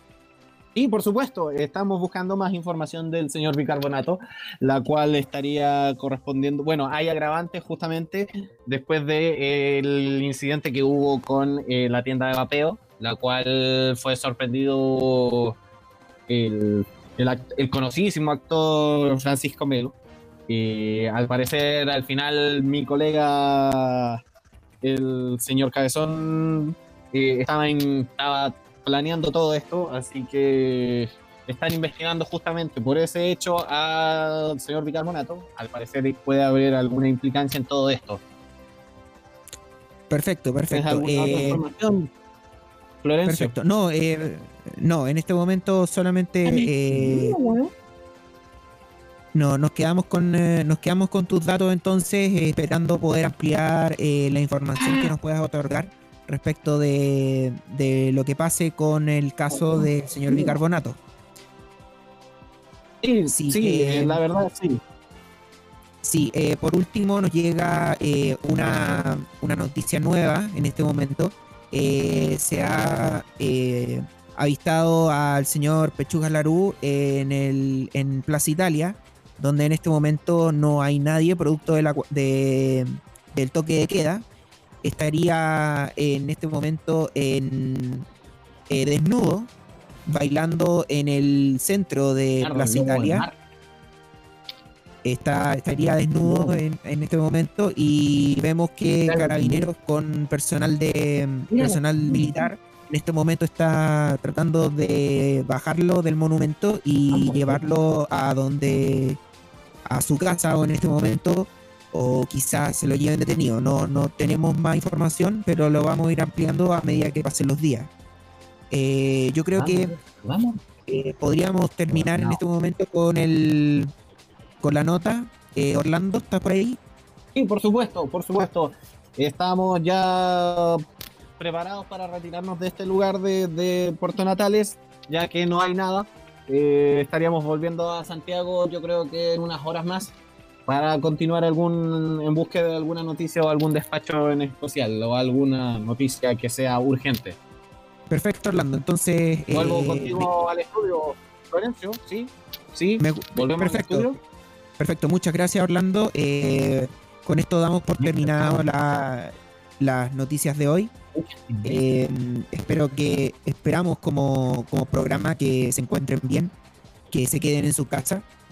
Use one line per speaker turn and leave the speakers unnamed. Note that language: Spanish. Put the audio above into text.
Y por supuesto, estamos buscando más información del señor bicarbonato, la cual estaría correspondiendo. Bueno, hay agravantes justamente después del incidente que hubo con eh, la tienda de vapeo, la cual fue sorprendido el, el conocidísimo actor Francisco Melo. Y al parecer, al final, mi colega, el señor Cabezón, eh, estaba, en- estaba planeando todo esto, así que están investigando justamente por ese hecho al señor bicarbonato. Al parecer puede haber alguna implicancia en todo esto.
Perfecto,
¿Tienes
perfecto. Eh,
información, Florencio?
Perfecto. No, eh, no, en este momento solamente eh, no, nos quedamos con eh, nos quedamos con tus datos entonces, eh, esperando poder ampliar eh, la información que nos puedas otorgar respecto de, de lo que pase con el caso del señor bicarbonato.
Sí,
Sí,
sí,
eh,
eh, la verdad sí.
Sí, eh, por último nos llega eh, una, una noticia nueva en este momento. Eh, se ha avistado al señor Pechuga Larú en, el, en Plaza Italia, donde en este momento no hay nadie producto de la de- del toque de queda. Estaría en este momento en, eh, desnudo, bailando en el centro de
Claro,
Plaza Italia. está, estaría desnudo en, en este momento y vemos que carabineros con personal de personal militar en este momento está tratando de bajarlo del monumento y llevarlo a donde a su casa o en este momento o quizás se lo lleven detenido no no tenemos más información pero lo vamos a ir ampliando a medida que pasen los días Eh, yo creo que
Vamos.
eh, podríamos terminar en este momento con el con la nota. Eh, Orlando, ¿estás por ahí?
Sí, por supuesto, por supuesto. Estamos ya preparados para retirarnos de este lugar de, de Puerto Natales, ya que no hay nada. Estaríamos volviendo a Santiago, yo creo que en unas horas más, para continuar algún en búsqueda de alguna noticia o algún despacho en especial o alguna noticia que sea urgente.
Perfecto, Orlando. Entonces, eh,
Vuelvo contigo al estudio, Florencio, ¿sí? Sí,
me-
volvemos al
perfecto,
estudio.
perfecto. Muchas gracias, Orlando. Eh, con esto damos por terminado la- las noticias de hoy. Eh, espero que esperamos como, como programa que se encuentren bien, que se queden en su casa